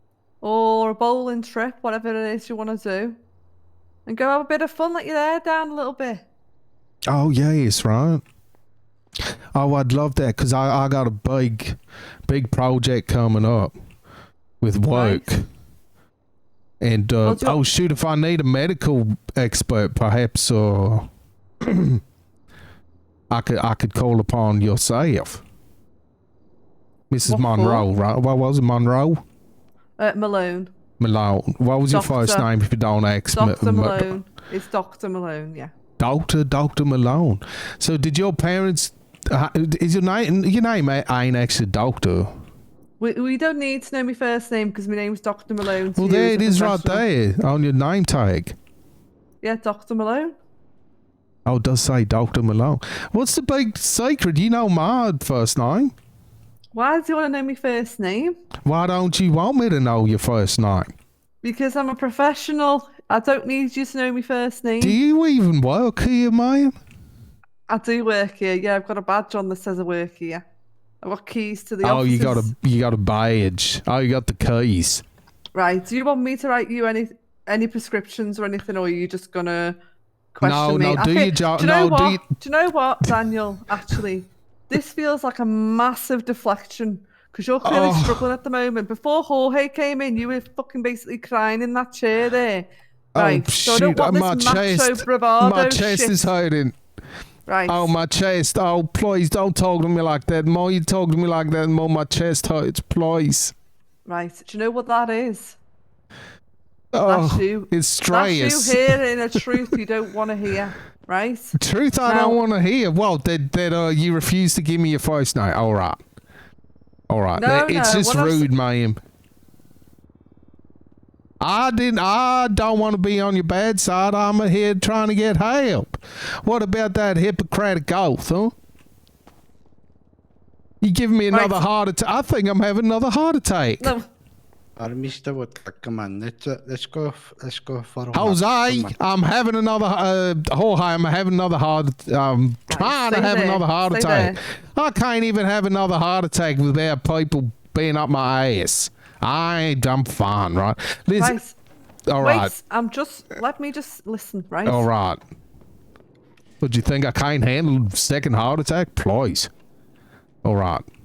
or a bowling trip, whatever it is you want to do, and go have a bit of fun. Let your hair down a little bit. Oh, yes, right. Oh, I'd love that because I, I got a big, big project coming up with work. Right. And, uh, Well, do- oh, shoot, if I need a medical expert, perhaps, uh, I could I could call upon yourself. Mrs. What for? Monroe, right? What was it, Monroe? Uh, Malone, Malone. What was your first Doctor- name if you don't ask me? Doctor Ma- Malone. It's Doctor Malone. Yeah. Doctor, Doctor Malone. So, did your parents? uh, Is your name? Your name a- ain't actually Doctor. We, we don't need to know my first name because my name's Doctor Malone. to Well, you there as it a is, right professional. there on your name tag. Yeah, Doctor Malone. Oh, it does say Doctor Malone. What's the big secret? You know my first name. Why do you want to know my first name? Why don't you want me to know your first name? Because I'm a professional. I don't need you to know my first name. Do you even work here, man? I do work here. Yeah, I've got a badge on that says I work here. I've got keys to the Oh, you got offices. a you got a badge. Oh, you got the keys. Right. Do you want me to write you any any prescriptions or anything, or are you just gonna question No, me? no, do your job- Do you know no, do what? you- do you know what, Daniel? Actually, this feels like a massive deflection because you're clearly Oh. struggling at the moment. Before Jorge came in, you were fucking basically crying in that chair there. Right. oh so shoot! I don't want uh, this my macho chest, bravado my chest shit. is hurting. right. Oh, my chest. Oh, please don't talk to me like that. More you talk to me like that, more my chest hurts. Please. Right. Do you know what that is? Oh, you. it's That's you stress. hearing a truth you don't want to hear. Right. Truth I Now- don't want to hear. Well, that that uh, you refuse to give me your first name. All right. All right. No, That- it's no, just what I'm s- rude, ma'am. I didn't. I don't want to be on your bad side. I'm here trying to get help. What about that Hippocratic oath, huh? You giving me Right. another heart attack? I think I'm having another heart attack. No. Mister Woodcock, come on, let's uh, let's go f- let's go for a walk, Jose, come on. I'm having another. Uh, Jorge, I'm having another heart. I'm trying to stay have there, another heart stay attack. I can't even have another heart attack without people being up my ass. I, I'm fine, right? Listen, Right. all Wait, right, I'm just. Let me just listen, right? all right. Would you think I can't handle second heart attack? Please. All right.